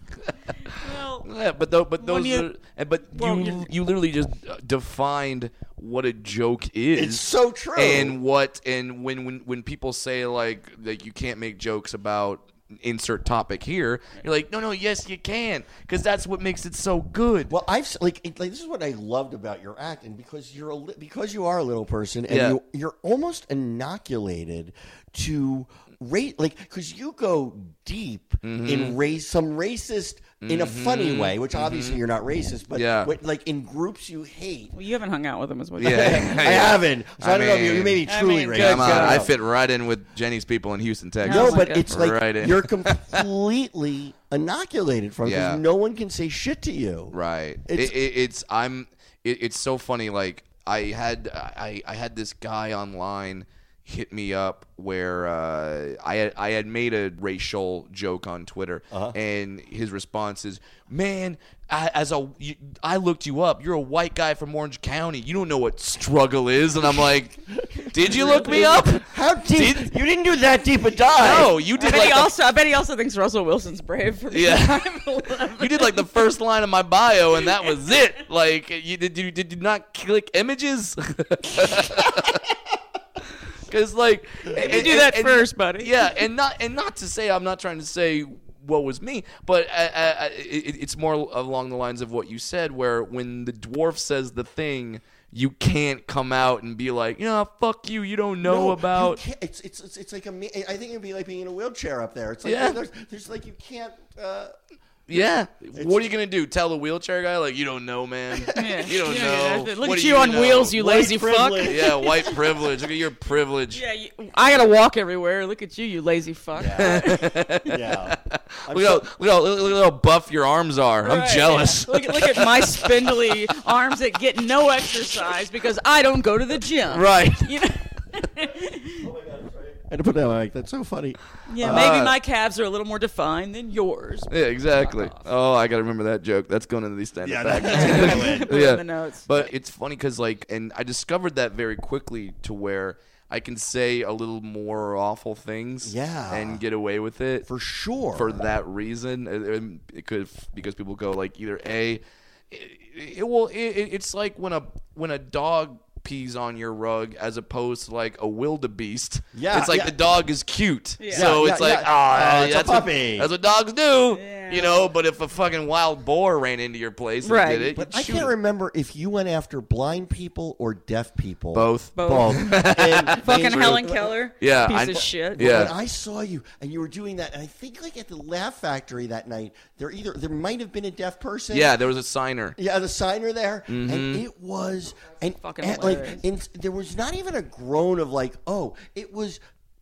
Well, Yeah, but though, but When those you- are, and but Well, you you- you literally just uh, defined what a joke is. It's so true. And what and when when when people say like like you can't make jokes about insert topic here, you're like no no yes you can because that's what makes it so good. Well, I've s- like, it- like this is what I loved about your act, and because you're a li- because you are a little person, and Yeah. you, you're almost inoculated to rate like because you go deep Mm-hmm. in race some racist in a funny way, which obviously you're not racist, but Mm-hmm. Yeah. what- like in groups you hate. you haven't hung out with him as well. Yeah. I haven't, so I, uh, I don't know. if You, mean- you may be I truly mean, racist. good Come on, God. I fit right in with Jenny's people in Houston, Texas. No, my but God. it's like Right in. you're completely inoculated from because Yeah. no one can say shit to you. Right. It's- It's, it, it, it's I'm. It, it's so funny. Like I had I, I had this guy online hit me up where uh, I had, I had made a racial joke on Twitter, and his response is, "Man, I, as a you, I looked you up. You're a white guy from Orange County. You don't know what struggle is." And I'm like, "Did you look me up?" How deep? Did- you didn't do that deep a dive. No, you I did bet like he the also. I bet he also thinks Russell Wilson's brave. For being Yeah. 5'11". You did like the first line of my bio, and that was it. Like, you did you did you not click images? Because like, you do that first, buddy. Yeah, and not and not to say I'm not trying to say what was me, but uh, uh, uh, it, it's more along the lines of what you said, where when the dwarf says the thing. You can't come out and be like, yeah, fuck you. You don't know you about. can't- It's, it's it's it's like a. me- I think it'd be like being in a wheelchair up there. It's like Yeah. there's, there's like you can't. Uh, Yeah. What are you gonna do? Tell the wheelchair guy like you don't know, man. Yeah. You don't You don't know. know. Look What at do you on wheels, you White lazy fuck. privilege. yeah, white privilege. Look at your privilege. Yeah, you, I gotta walk everywhere. Look at you, you lazy fuck. yeah. I'm Look, so- how, look, how, look how buff your arms are. I'm Right, jealous. yeah. Look, at- look at my spindly arms that get no exercise because I don't go to the gym. Right. You know? I had to put that on, like that's so funny. Yeah, maybe Uh, my calves are a little more defined than yours. Yeah, exactly. Oh, I gotta remember that joke. That's going into the stand Yeah, that- up Put it in the notes. But it's funny because like, and I discovered that very quickly to where I can say a little more awful things. Yeah. and get away with it For sure. for that reason. uh, um, It could because people go like either a, it, it will. It, it- it's like when a when a dog pees on your rug as opposed to like a wildebeest. Yeah, it's like yeah. the dog is cute. Yeah. So Yeah, it's yeah, like yeah. ah, Oh, it's a that's what- puppy." that's what dogs do. Yeah. You know, but if a fucking wild boar ran into your place and Right. did it, But you'd I shoot can't it. remember if you went after blind people or deaf people. both. Both. Both. And Fucking they were- Helen Keller. Yeah, Piece I- of shit. yeah. When I saw you and you were doing that, and I think like at the Laugh Factory that night, there either there might have been a deaf person. Yeah, Mm-hmm. there was a signer. Yeah, the signer there, and it was, and, Fucking and, like, hilarious. in, there was not even a groan of like, oh, it was,